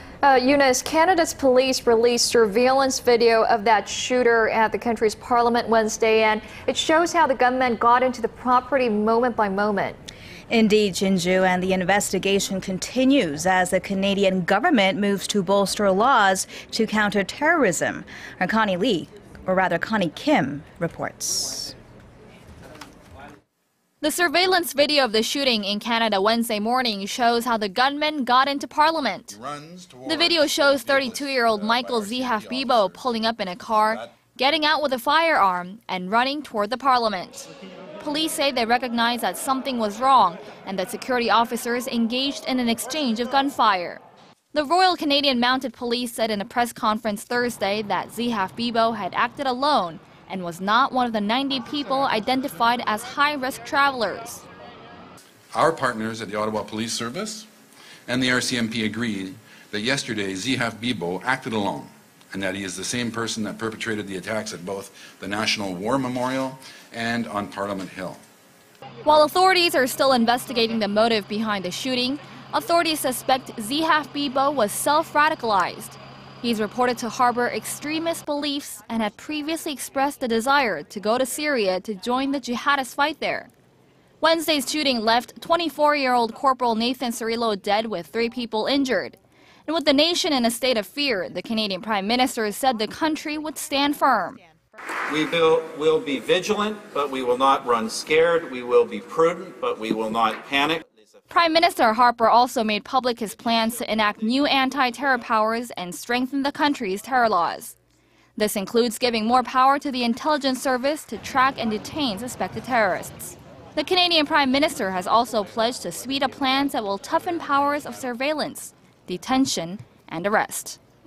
Uh, Eunice, Canada's police released surveillance video of that shooter at the country's parliament Wednesday, and it shows how the gunman got into the property moment by moment. Indeed, Jinju, and the investigation continues as the Canadian government moves to bolster laws to counter terrorism. Our Connie Lee, or rather Connie Kim, reports. The surveillance video of the shooting in Canada Wednesday morning shows how the gunman got into Parliament. The video shows 32-year-old Michael Zehaf Bibeau pulling up in a car, getting out with a firearm, and running toward the Parliament. Police say they recognized that something was wrong and that security officers engaged in an exchange of gunfire. The Royal Canadian Mounted Police said in a press conference Thursday that Zehaf Bibeau had acted alone and was not one of the 90 people identified as high-risk travelers. Our partners at the Ottawa Police Service and the RCMP agreed that yesterday Zehaf Bibeau acted alone and that he is the same person that perpetrated the attacks at both the National War Memorial and on Parliament Hill. While authorities are still investigating the motive behind the shooting, authorities suspect Zehaf Bibeau was self-radicalized He's reported to harbor extremist beliefs and had previously expressed the desire to go to Syria to join the jihadist fight there. Wednesday's shooting left 24-year-old Corporal Nathan Cirillo dead with three people injured. And with the nation in a state of fear, the Canadian Prime Minister said the country would stand firm. We will, will be vigilant, but we will not run scared. We will be prudent, but we will not panic. Prime Minister Harper also made public his plans to enact new anti-terror powers and strengthen the country's terror laws. This includes giving more power to the intelligence service to track and detain suspected terrorists. The Canadian Prime Minister has also pledged to speed up plans that will toughen powers of surveillance, detention, and arrest.